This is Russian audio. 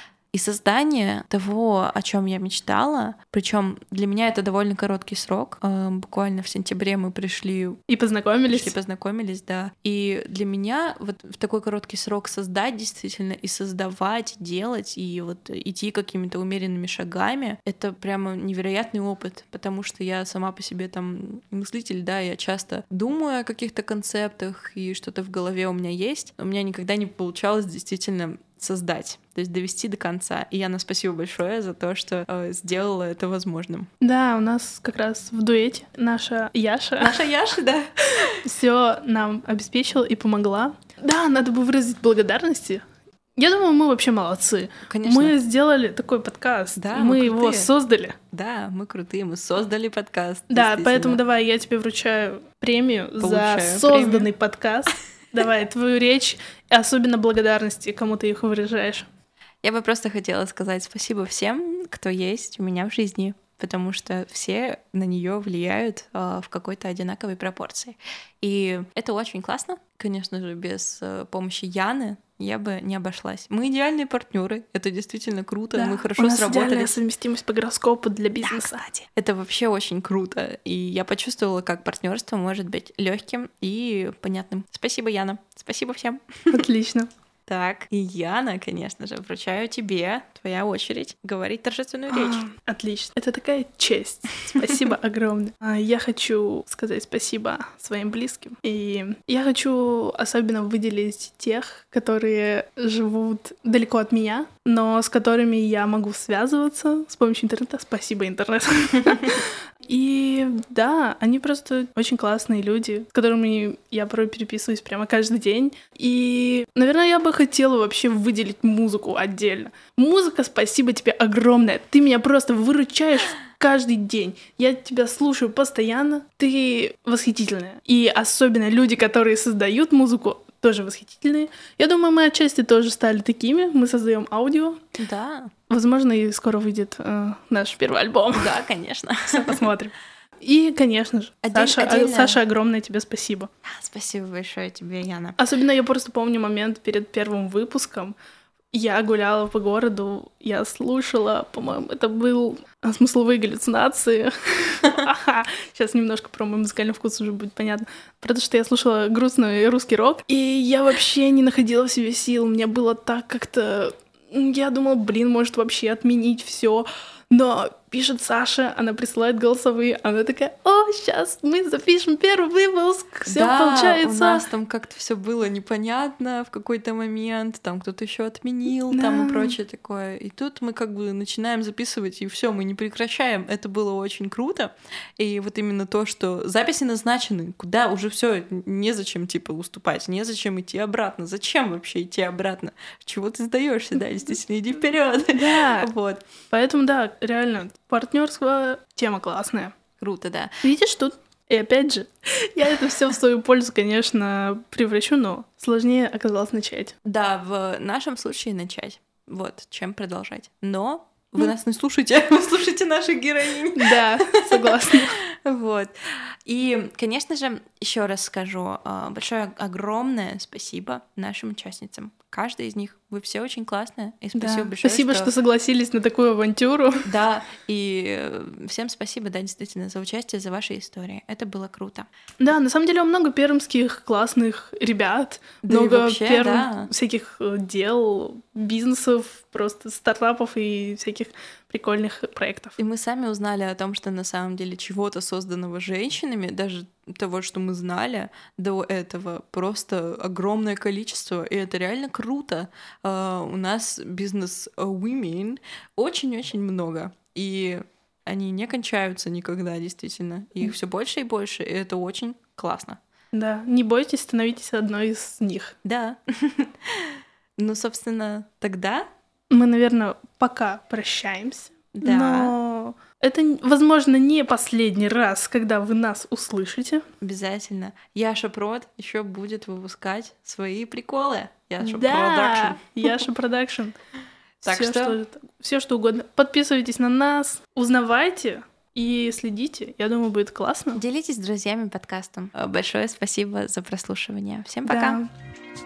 и создание того, о чем я мечтала. Причем для меня это довольно короткий срок. Э, буквально в сентябре мы пришли и познакомились. Пришли, познакомились, да. И для меня вот в такой короткий срок создать действительно и создавать, делать и вот идти какими-то умеренными шагами, это прямо невероятный опыт, потому что я сама по себе там мыслитель, да, я часто думаю о каких-то концептах и что-то в голове у меня есть. У меня никогда не получалось действительно создать, то есть довести до конца. И Яна, спасибо большое за то, что э, сделала это возможным. Да, у нас как раз в дуэте наша Яша. Наша Яша, да. Все нам обеспечила и помогла. Да, надо бы выразить благодарности. Я думаю, мы вообще молодцы. Конечно. Мы сделали такой подкаст. Да, мы, мы его создали. Да, мы крутые, мы создали подкаст. Да, поэтому давай я тебе вручаю премию Получаю за созданный премию. подкаст. Давай твою речь, и особенно благодарности, кому ты их выражаешь. Я бы просто хотела сказать спасибо всем, кто есть у меня в жизни, потому что все на нее влияют э, в какой-то одинаковой пропорции. И это очень классно. Конечно же, без э, помощи Яны я бы не обошлась. Мы идеальные партнеры, это действительно круто, да, мы хорошо у нас сработали. Идеальная совместимость по гороскопу для бизнеса. Да, кстати. Это вообще очень круто, и я почувствовала, как партнерство может быть легким и понятным. Спасибо, Яна. Спасибо всем. Отлично. Так, и Яна, конечно же, вручаю тебе, твоя очередь, говорить торжественную речь. А, отлично. Это такая честь. Спасибо огромное. А, я хочу сказать спасибо своим близким. И я хочу особенно выделить тех, которые живут далеко от меня, но с которыми я могу связываться с помощью интернета. Спасибо, интернет. И да, они просто очень классные люди, с которыми я порой переписываюсь прямо каждый день. И, наверное, я бы хотела вообще выделить музыку отдельно. Музыка, спасибо тебе огромное. Ты меня просто выручаешь каждый день. Я тебя слушаю постоянно. Ты восхитительная. И особенно люди, которые создают музыку, тоже восхитительные. Я думаю, мы отчасти тоже стали такими. Мы создаем аудио. Да. Возможно, и скоро выйдет э, наш первый альбом. Да, конечно. Все посмотрим. И, конечно же, Отдель, Саша, отдельно... Саша, огромное тебе спасибо. Спасибо большое тебе, Яна. Особенно я просто помню момент перед первым выпуском. Я гуляла по городу, я слушала, по-моему, это был смысловые галлюцинации. Сейчас немножко про мой музыкальный вкус уже будет понятно. Потому что я слушала грустный русский рок, и я вообще не находила в себе сил. Мне было так как-то... Я думала, блин, может вообще отменить все. Но пишет Саша, она присылает голосовые, она такая, о, сейчас мы запишем первый выпуск, все да, получается. у нас там как-то все было непонятно в какой-то момент, там кто-то еще отменил, да. там и прочее такое. И тут мы как бы начинаем записывать, и все, мы не прекращаем. Это было очень круто. И вот именно то, что записи назначены, куда уже все незачем типа уступать, незачем идти обратно. Зачем вообще идти обратно? Чего ты сдаешься, да, действительно, иди вперед. Да. Вот. Поэтому, да, реально, партнерство тема классная. Круто, да. Видишь, тут и опять же, я это все в свою пользу, конечно, превращу, но сложнее оказалось начать. Да, в нашем случае начать. Вот, чем продолжать. Но Вы нас не слушаете, вы слушаете наших героинь. Да, согласна. Вот. И, конечно же, еще раз скажу а, большое огромное спасибо нашим участницам. Каждая из них, вы все очень классные. И спасибо Да. большое. Спасибо, что... согласились на такую авантюру. Да, и всем спасибо, да, действительно, за участие, за ваши истории. Это было круто. Да, на самом деле много пермских классных ребят, Да много вообще, перм да. всяких э, дел, бизнесов, просто стартапов и всяких прикольных проектов. И мы сами узнали о том, что на самом деле чего-то созданного женщинами, даже того, что мы знали до этого, просто огромное количество, и это реально круто. А, у нас бизнес women очень-очень много, и они не кончаются никогда, действительно. Их все больше и больше, и это очень классно. Да, не бойтесь, становитесь одной из них. Да. Ну, собственно, тогда Мы, наверное, пока прощаемся. Да. Но это, возможно, не последний раз, когда вы нас услышите. обязательно Яша Прод еще будет выпускать свои приколы. Яша да, Продакшн. Яша Продакшн. Так Всё, что- все что угодно. Подписывайтесь на нас, узнавайте и следите. Я думаю, будет классно. Делитесь с друзьями подкастом. Большое спасибо за прослушивание. Всем пока.